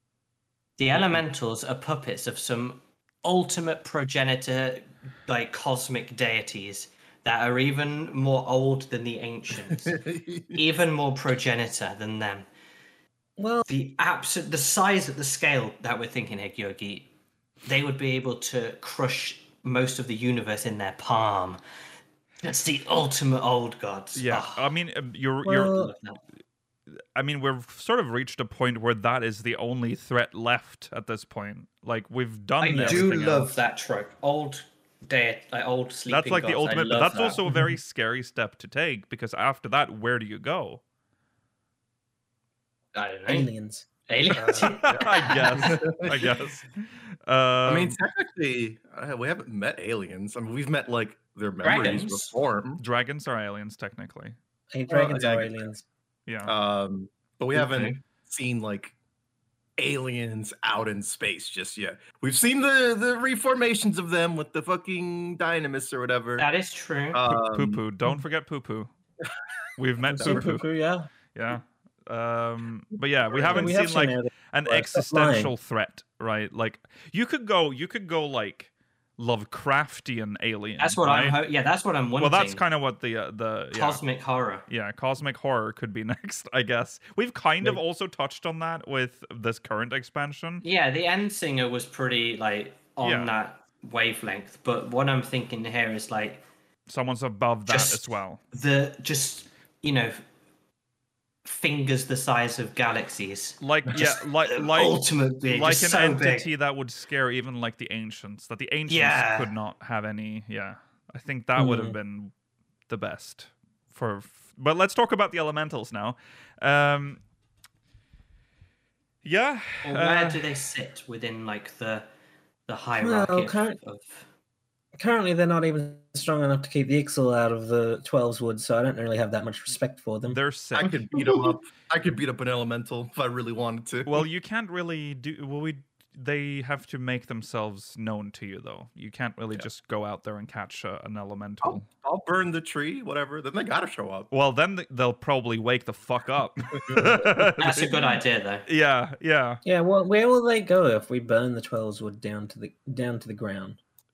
The elementals are puppets of some ultimate progenitor, like cosmic deities that are even more old than the ancients, even more progenitor than them. Well, the absolute the size of the scale that we're thinking here, Gyogi, they would be able to crush most of the universe in their palm. That's the ultimate old gods. Yeah, Ah, I mean, um, you're I you're. Well- love that. I mean, we've sort of reached a point where that is the only threat left at this point. Like we've done. I do everything love else. that trope. Old dead, like old sleeping. That's like the gods, I ultimate. But love that's that. also a very scary step to take because after that, where do you go? I don't know. aliens. Aliens. Uh, I guess. I guess. I mean, Um, technically, uh, we haven't met aliens. I mean, we've met like their memories Dragons. reform, dragons are aliens technically. Hey, Well, dragons yeah, are I get aliens. Yeah. um, but we haven't Okay. seen like aliens out in space just yet. We've seen the the reformations of them with the fucking dynamis or whatever. that is true. Uh, Um, poo poo. Don't forget poo poo. We've met Sorry. poo Super poo. poo, yeah. Yeah. Um, but yeah, we haven't we seen have like seen aliens. an Right. existential threat, right? Like you could go, you could go like Lovecraftian alien. that's what right? I'm. Ho- yeah, that's what I'm Well, wanting. that's kind of what the uh, the yeah. cosmic horror. yeah, cosmic horror could be next, I guess. We've kind of also touched on that with this current expansion. Yeah, the end singer was pretty like on Yeah. that wavelength, but what I'm thinking here is like Someone's above that Just- as well. the just you know fingers the size of galaxies. Like yeah, Just like the like ultimate big, like an just so entity big. that would scare even like the ancients. That the ancients Yeah. could not have any. Yeah, I think that would Mm. have been the best for. f- But let's talk about the elementals now. Um, yeah, Or where uh, do they sit within like the the hierarchy of- current- of currently they're not even strong enough to keep the Ixil out of the 12s wood, so I don't really have that much respect for them. They're sick. I could beat them up. I could beat up an elemental if I really wanted to. Well, you can't really do. Well, we they have to make themselves known to you, though. You can't really just go out there and catch uh, an elemental. Oh. I'll, I'll burn the tree, whatever. Then they gotta show up. Well, then th- they'll probably wake the fuck up. That's a good idea, though. Yeah, yeah. yeah, well, where will they go if we burn the 12s wood down to the down to the ground?